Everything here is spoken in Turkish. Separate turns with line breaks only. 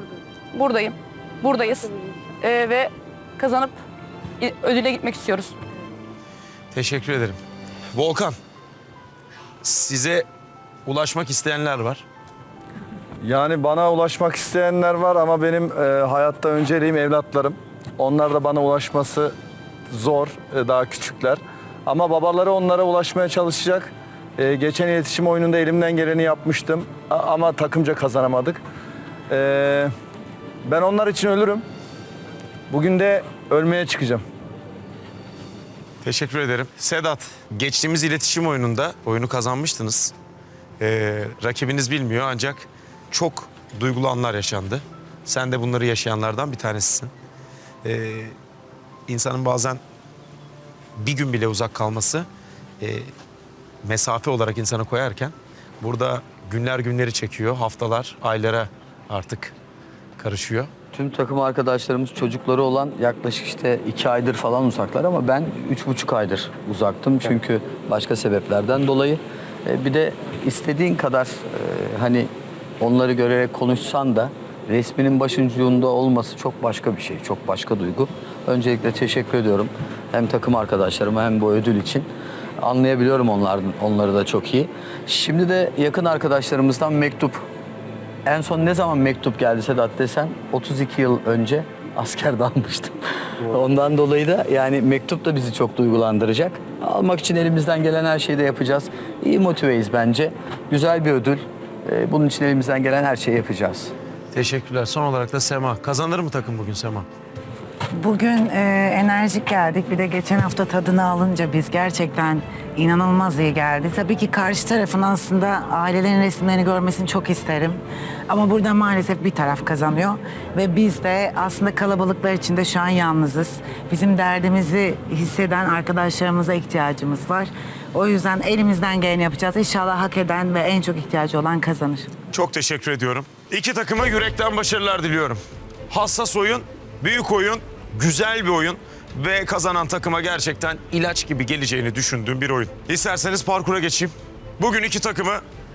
buradayım. Buradayız. Ee, ve kazanıp ödüle gitmek istiyoruz.
Teşekkür ederim. Volkan, size ulaşmak isteyenler var.
Yani bana ulaşmak isteyenler var ama benim e, hayatta önceliğim evlatlarım. Onlar da bana ulaşması zor, e, daha küçükler. Ama babaları onlara ulaşmaya çalışacak. E, geçen iletişim oyununda elimden geleni yapmıştım A- ama takımca kazanamadık. E, ben onlar için ölürüm. Bugün de ölmeye çıkacağım.
Teşekkür ederim. Sedat, geçtiğimiz iletişim oyununda oyunu kazanmıştınız. Ee, rakibiniz bilmiyor ancak çok duygulu anlar yaşandı. Sen de bunları yaşayanlardan bir tanesisin. Ee, insanın bazen bir gün bile uzak kalması e, mesafe olarak insanı koyarken burada günler günleri çekiyor, haftalar, aylara artık karışıyor.
Tüm takım arkadaşlarımız çocukları olan yaklaşık işte iki aydır falan uzaklar ama ben üç buçuk aydır uzaktım çünkü başka sebeplerden dolayı. E, bir de istediğin kadar e, hani onları görerek konuşsan da resminin başucunda olması çok başka bir şey, çok başka duygu. Öncelikle teşekkür ediyorum hem takım arkadaşlarıma hem bu ödül için. Anlayabiliyorum onlardan, onları da çok iyi. Şimdi de yakın arkadaşlarımızdan mektup en son ne zaman mektup geldi Sedat desen 32 yıl önce askerde almıştım. Ondan dolayı da yani mektup da bizi çok duygulandıracak. Almak için elimizden gelen her şeyi de yapacağız. İyi motiveyiz bence. Güzel bir ödül. Ee, Bunun için elimizden gelen her şeyi yapacağız.
Teşekkürler. Son olarak da Sema. Kazanır mı takım bugün Sema?
Bugün e, enerjik geldik. Bir de geçen hafta tadını alınca biz gerçekten inanılmaz iyi geldi. Tabii ki karşı tarafın aslında ailelerin resimlerini görmesini çok isterim. Ama burada maalesef bir taraf kazanıyor. Ve biz de aslında kalabalıklar içinde şu an yalnızız. Bizim derdimizi hisseden arkadaşlarımıza ihtiyacımız var. O yüzden elimizden geleni yapacağız. İnşallah hak eden ve en çok ihtiyacı olan kazanır.
Çok teşekkür ediyorum. İki takıma yürekten başarılar diliyorum. Hassas oyun, büyük oyun, güzel bir oyun ve kazanan takıma gerçekten ilaç gibi geleceğini düşündüğüm bir oyun. İsterseniz parkura geçeyim. Bugün iki takımı